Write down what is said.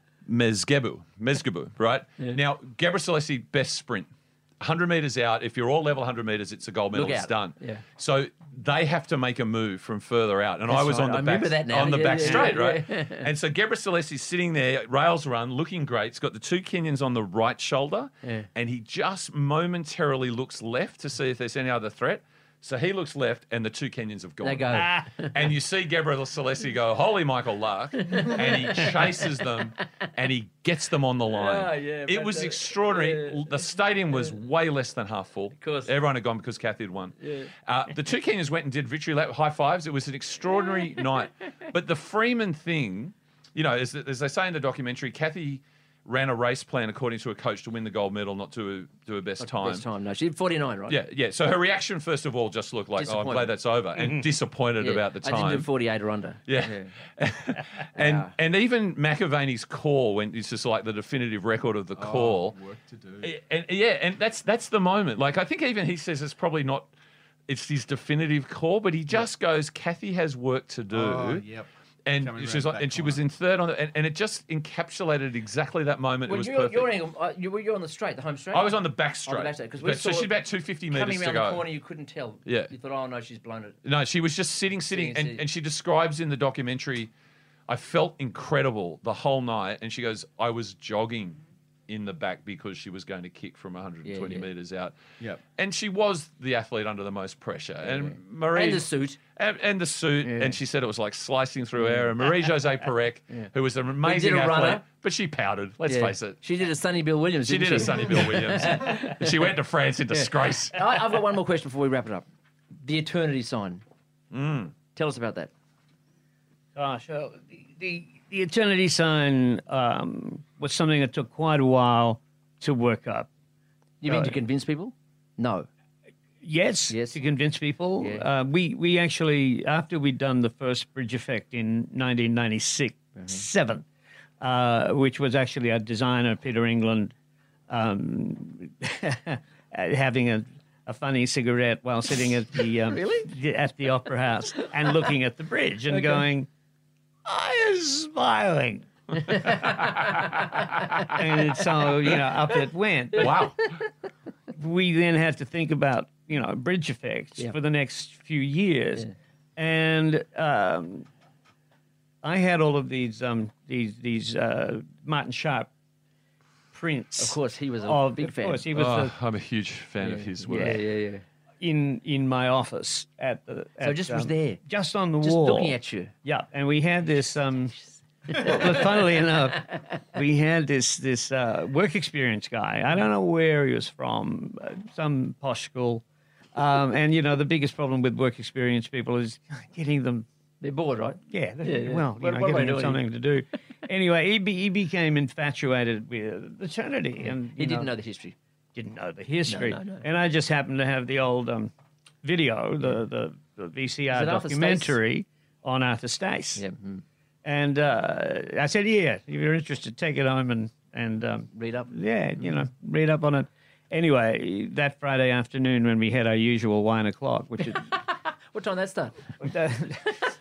Mezgebu. Mezgebu, right? Now, Gebra Selassie, best sprint. 100 metres out. If you're all level 100 metres, it's a gold medal. Look It's out. done. Yeah. So they have to make a move from further out. And I was right. on I the back, remember that now. On the Yeah, back yeah, straight, yeah, right? and so Gebra Selessi's sitting there, rails run, looking great. He's got the two Kenyans on the right shoulder. And he just momentarily looks left to see if there's any other threat. So he looks left, and the two Kenyans have gone They go. and you see Gabriel Celesti go, holy Michael Lark, and he chases them and he gets them on the line. Ah, yeah, it was fantastic. extraordinary. Yeah. The stadium was way less than half full. Of course. Everyone had gone because Kathy had won. Uh, the two Kenyans went and did victory lap high fives. It was an extraordinary night. But the Freeman thing, you know, as, as they say in the documentary, Kathy ran a race plan according to a coach to win the gold medal, not to do her best time. Best time, no. She did 49, right? Yeah, yeah. So her reaction, first of all, just looked like, "Oh, I'm Disappointment. glad that's over," and disappointed Mm-hmm. Yeah. about the time. I didn't do 48 or under. Yeah. and and even McAvaney's call when it's just like the definitive record of the Oh, call. Work to do. And, and- yeah, and that's that's the moment. Like I think even he says it's probably not it's his definitive call, but he just goes, Kathy has work to do. Oh, yep. and Coming she round was the like, back and she was corner. in third on, the, and, and it just encapsulated exactly that moment. it Well, was you're, perfect. you're, in, uh, you were you on the straight, the home straight? I was on the back straight. back straight, 'cause we But- so saw she's it about two fifty coming meters to around go. the corner. You couldn't tell. Yeah. you thought, oh no, she's blown it. No, she was just sitting, sitting, Sitting, and, sitting. and she describes in the documentary, I felt incredible the whole night. And she goes, I was jogging in the back because she was going to kick from 120 Yeah, yeah. meters out. Yep. And she was the athlete under the most pressure. And Marie. And the suit. And, and the suit. Yeah. And she said it was like slicing through air. And Marie Jose Perec, who was an amazing a athlete, runner. but she pouted, let's Yeah. face it. She did a Sunny Bill Williams. She didn't did a Sonny Bill Williams. she went to France in disgrace. I, I've got one more question before we wrap it up. The eternity sign. Mm. Tell us about that. Gosh, uh, the, the the eternity sign um, was something that took quite a while to work up. You mean to convince people? No. Yes, Yes. to convince people. Yeah. Uh, we we actually after we'd done the first Bridge Effect in 1996 seven, uh, which was actually our designer Peter England um, having a, a funny cigarette while sitting at the um, the- at the Opera House and looking at the bridge and going, "I am smiling." and so you know, up it went Wow. we then had to think about you know bridge effects for the next few years, and um, I had all of these um, these these uh, Martin Sharp prints. Of course, he was a of- big of fan. course, he was uh, Oh, I'm a huge fan of his work. yeah. yeah, yeah. the- in in my office at the. So at, um, just was there. just on the Just wall, looking at you. Yeah, and we had this. Um, but funnily enough, we had this this uh, work experience guy. I don't know where he was from, uh, some posh school. Um, and you know, the biggest problem with work experience people is getting them They're bored, right? yeah, they- Yeah, yeah. well, you What- know, what am I giving him doing? something to do. anyway, he, be, he became infatuated with eternity, and He didn't know the history. didn't know the history. No, no, no. And I just happened to have the old um, video, the the, the VCR Is it Arthur Stace? documentary on Arthur Stace. Yeah. mm. And uh, I said, "Yeah, if you're interested, take it home and and um, Read up. yeah, you know, read up on it." Anyway, that Friday afternoon when we had our usual wine o'clock, which is What time that start?